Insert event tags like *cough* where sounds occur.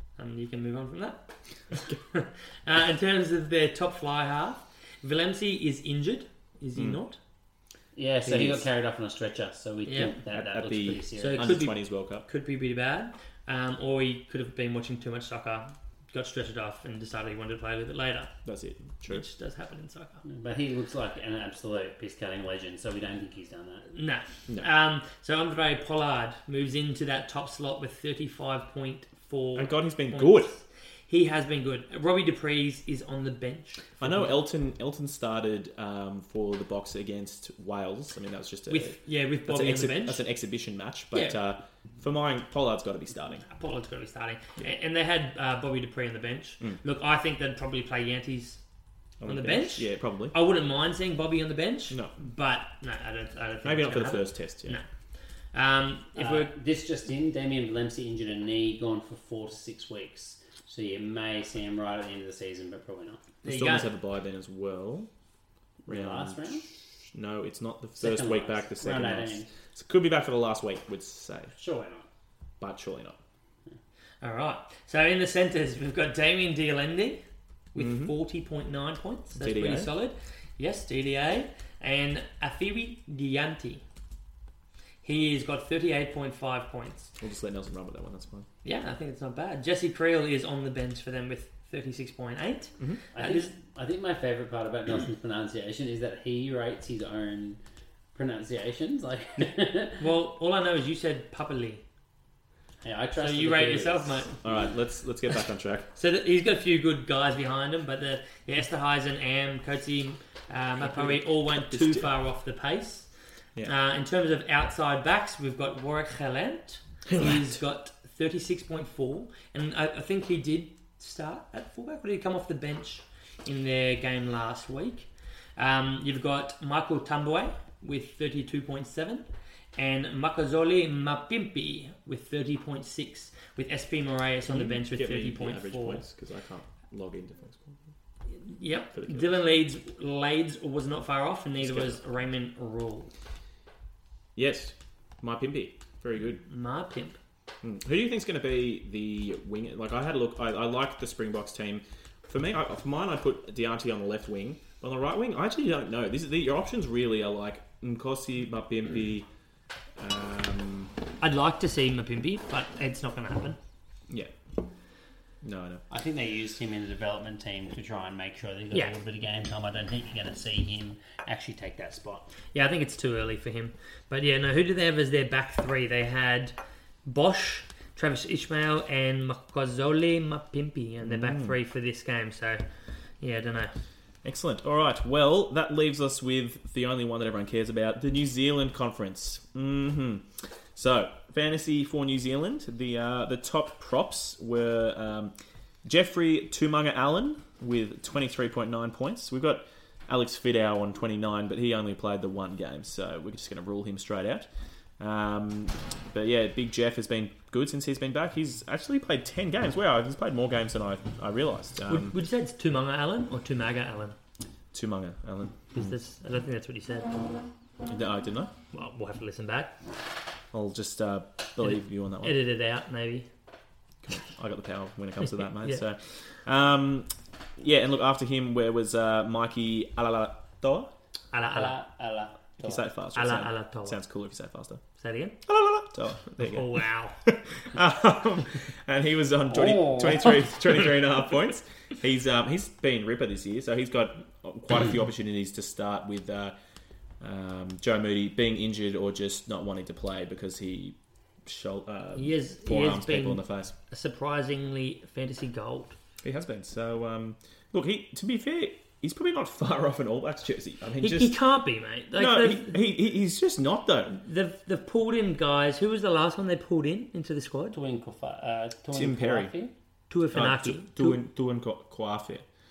Um, you can move on *laughs* from that. uh, in terms of their top fly half, Valenci is injured, is Mm. he not? Yeah, so he, He got is. carried off on a stretcher. So we Yeah. think that that at looks the- pretty serious. So- It could Under be- 20s World Cup. Could be pretty bad. Um, or he could have been watching too much soccer, got stretched off, and decided he wanted to play a little bit later, That's it. True. which does happen in soccer. but he looks like an absolute piss cutting legend. So we don't think he's done that. No. Um, so Andre Pollard moves into that top slot with 35.4. Thank God he's been points. good. He has been good. Robbie Dupree's is on the bench I know Elton Elton started um, for the box against Wales. I mean, that was just a, with yeah with that's, an Bobby on the exhi- bench. that's an exhibition match. But Yeah. uh, for mine, Pollard's got to be starting. Portland's going to be starting. A- And they had uh, Bobby Dupree on the bench. Hmm. Look, I think they'd probably play Yanties on, the bench. Oh, Yeah, probably. I wouldn't mind seeing Bobby on the bench. No. But no, I don't, I don't think Maybe it's not for the gonna happen. first test. Yeah. Um, if Uh, we're this just in, Damien Valemsi injured a knee, gone for four to six weeks. So you may see him right at the end of the season, but probably not. there The you Stormers go. have a bye then as well. Round- Last round? No, it's not the first Second last. week back. The second Round last. 18. So it could be back for the last week, would say, Sure, why not? but surely not. All right. So in the centres, we've got Damien Dialendi with Mm-hmm. 40.9 points. That's DDA. pretty solid. Yes, DDA. And Afiwi Dianti. He's got 38.5 points. We'll just let Nelson run with that one. That's fine. Yeah, I think it's not bad. Jesse Creel is on the bench for them with 36.8. I Uh, think, this- I think my favorite part about Nelson's *clears throat* pronunciation is that he writes his own pronunciations. Like, *laughs* yeah, well, all I know is you said Papali. I So trust. you the rate theories. yourself, mate. All right, let's let's get back on track. So that he's got a few good guys behind him, but the, the Esterhuizen, Am, Coetzee, um, Mapari all went too far off the pace. Yeah. Uh, in terms of outside backs, we've got Warwick Hellant. He's got 36.4, and I, I think he did start at fullback, or did he come off the bench in their game last week? Um, you've got Michael Tambwe with 32.7 and Makazoli Mapimpi with 30.6 with SP Moraes on the *laughs* bench with Mm-hmm. Get me the 30.4. average points because I can't log into Foxball. Yep. for the Cowboys. Dylan Leeds Leeds was not far off and neither Skip was Raymond Rule. Yes, my Pimpy. Very good. Ma Pimp. Who do you think's going to be the wing? Like I had a look. I, I liked the Springboks team. For me, I, for mine, I put Deontay on the left wing. On the right wing, I actually don't know. This is the, your options really are like Nkosi, Mapimpi. Um, I'd like to see Mapimpi, but it's not going to happen. yeah. No, I know. I think they used him in the development team to try and make sure that he got Yeah. a little bit of game time. I don't think you're going to see him actually take that spot. Yeah, I think it's too early for him. But yeah, no, who did they have as their back three? They had Bosch, Travis Ishmael and Makwazole Mapimpi, and they're back three for this game. So, yeah, I don't know. Excellent. All right. Well, that leaves us with the only one that everyone cares about the New Zealand Conference. hmm So, fantasy for New Zealand, the, uh, the top props were um, Jeffrey Tumunga Allen with 23.9 points. We've got Alex Fidow on 29, but he only played the one game, so we're just going to rule him straight out. Um, but yeah, Big Jeff has been good since he's been back. He's actually played 10 games. Wow, he's played more games than I, I realised. Um, Would, would you say it's Tumunga Allen or Tumaga Allen? Tumunga Allen. 'Cause that's- I don't think that's what you said. No, I didn't know. Well, we'll have to listen back. I'll just uh, believe you on that one. Edit it out, maybe. I got the power when it comes to *laughs* that, mate. Yeah. So, um, yeah, and look after him. Where was uh, Mikey Alalatoa? Ala ala. Ala, ala. If you say it faster, it Ala- sound- Alatoa. sounds cooler if you say it faster. Say that again. Alalatoa. There you Oh, go. *laughs* wow. Um, and he was on 20, Oh. 23, 23 and a half points. He's um, he's been ripper this year, so he's got quite a few opportunities to start with uh, um, Joe Moody being injured or just not wanting to play because he. Shol- uh, He is- he forearms has been- people in the face. Surprisingly, fantasy gold. He has been. So, um, look, he to be fair, he's probably not *laughs* far off an All Blacks jersey. I mean, He, just he can't be, mate. Like, no, he, they've, he, he- he's just not though. they've, they've pulled in guys. Who was the last one they pulled in into the squad? Twin Kufa, uh, Twin Tim Perry. Kufafi? Tua No, Finaki. doing doing Kwafe.